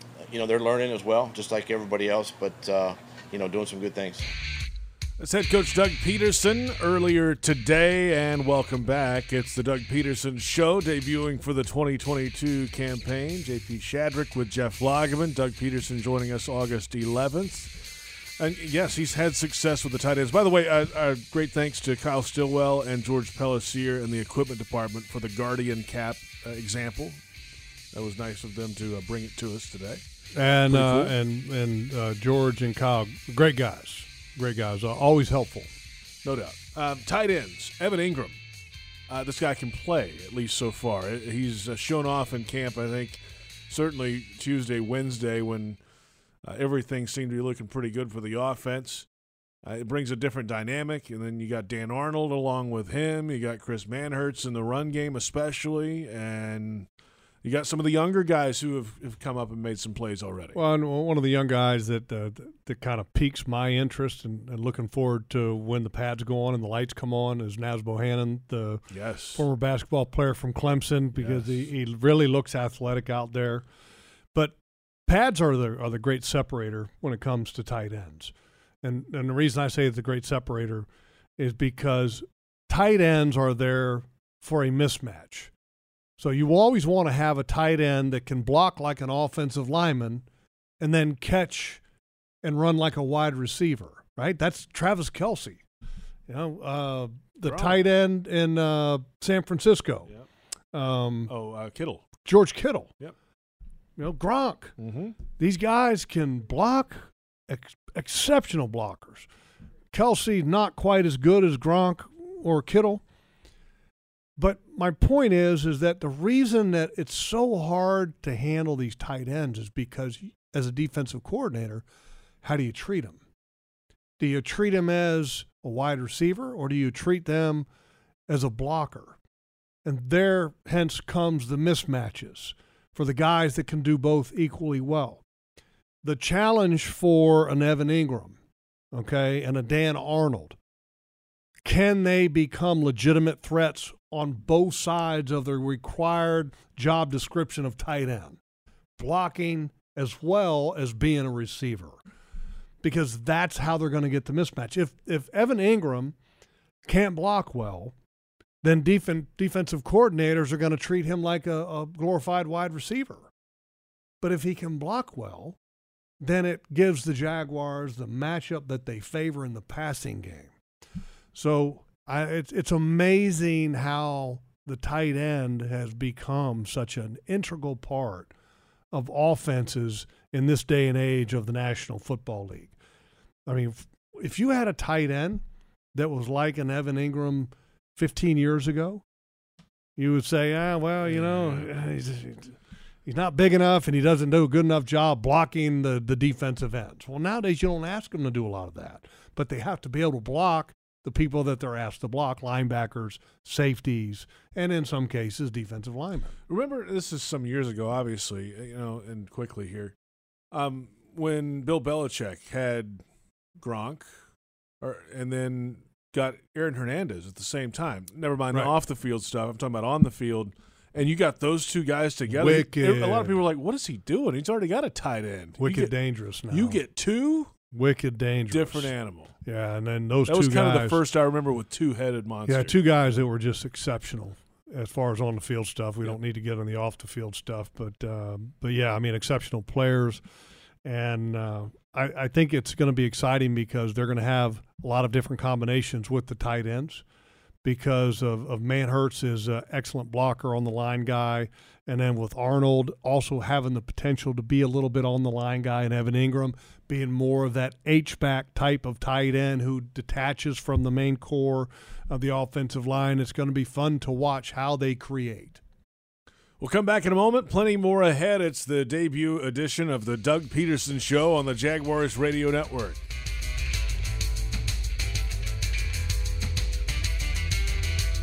you know, they're learning as well, just like everybody else. But uh, you know, doing some good things. That's head coach Doug Pederson earlier today, and welcome back. It's the Doug Pederson Show, debuting for the 2022 campaign. JP Shadrick with Jeff Lageman. Doug Pederson joining us August 11th. And yes, he's had success with the tight ends. By the way, uh, uh, great thanks to Kyle Stillwell and George Pellissier in the equipment department for the Guardian cap uh, example. That was nice of them to uh, bring it to us today. And uh, cool. and and uh, George and Kyle, great guys great guys. Uh, always helpful. No doubt. Um, tight ends, Evan Engram. Uh, this guy can play, at least so far. He's uh, shown off in camp, I think, certainly Tuesday, Wednesday, when uh, everything seemed to be looking pretty good for the offense. Uh, it brings a different dynamic, and then you got Dan Arnold along with him. You got Chris Manhertz in the run game, especially, and You got some of the younger guys who have, have come up and made some plays already. Well, and one of the young guys that uh, that, kind of piques my interest and, and, looking forward to when the pads go on and the lights come on is Naz Bohannon, the yes. former basketball player from Clemson, because yes. he, he really looks athletic out there. But pads are the are the great separator when it comes to tight ends, and and the reason I say it's a great separator is because tight ends are there for a mismatch so you always want to have a tight end that can block like an offensive lineman and then catch and run like a wide receiver, right? That's Travis Kelce, You know, uh, the tight end in uh, San Francisco. Yep. Um, oh, uh, Kittle. George Kittle. Yep. You know, Gronk. Mm-hmm. These guys can block, ex- exceptional blockers. Kelce, not quite as good as Gronk or Kittle, but my point is, is that the reason that it's so hard to handle these tight ends is because, as a defensive coordinator, how do you treat them? Do you treat them as a wide receiver, or do you treat them as a blocker? And there, hence, comes the mismatches for the guys that can do both equally well. The challenge for an Evan Engram, okay, and a Dan Arnold can they become legitimate threats on both sides of the required job description of tight end, blocking as well as being a receiver, because that's how they're going to get the mismatch. If if Evan Engram can't block well, then def- defensive coordinators are going to treat him like a, a glorified wide receiver. But if he can block well, then it gives the Jaguars the matchup that they favor in the passing game. So I, it's it's amazing how the tight end has become such an integral part of offenses in this day and age of the National Football League. I mean, if you had a tight end that was like an Evan Engram 15 years ago, you would say, ah, well, you know, he's, he's not big enough and he doesn't do a good enough job blocking the, the defensive ends. Well, nowadays you don't ask them to do a lot of that, but they have to be able to block the people that they're asked to block linebackers, safeties, and in some cases, defensive linemen. Remember, this is some years ago, obviously, you know, and quickly here. Um, when Bill Belichick had Gronk, or, and then got Aaron Hernandez at the same time. Never mind right. the off the field stuff. I'm talking about on the field. And you got those two guys together. Wicked. A lot of people are like, "What is he doing? He's already got a tight end. Wicked get, dangerous now. You get two. Wicked dangerous. Different animal. Yeah, and then those that two was kind guys, of the first I remember with two-headed monsters. Yeah, two guys that were just exceptional as far as on the field stuff. We don't need to get on the off the field stuff, but uh, but yeah, I mean exceptional players, and uh, I, I think it's going to be exciting because they're going to have a lot of different combinations with the tight ends because of, of Manhertz is an excellent blocker on the line guy. And then with Arnold also having the potential to be a little bit on the line guy and Evan Engram being more of that H-back type of tight end who detaches from the main core of the offensive line. It's going to be fun to watch how they create. We'll come back in a moment. Plenty more ahead. It's the debut edition of the Doug Pederson Show on the Jaguars Radio Network.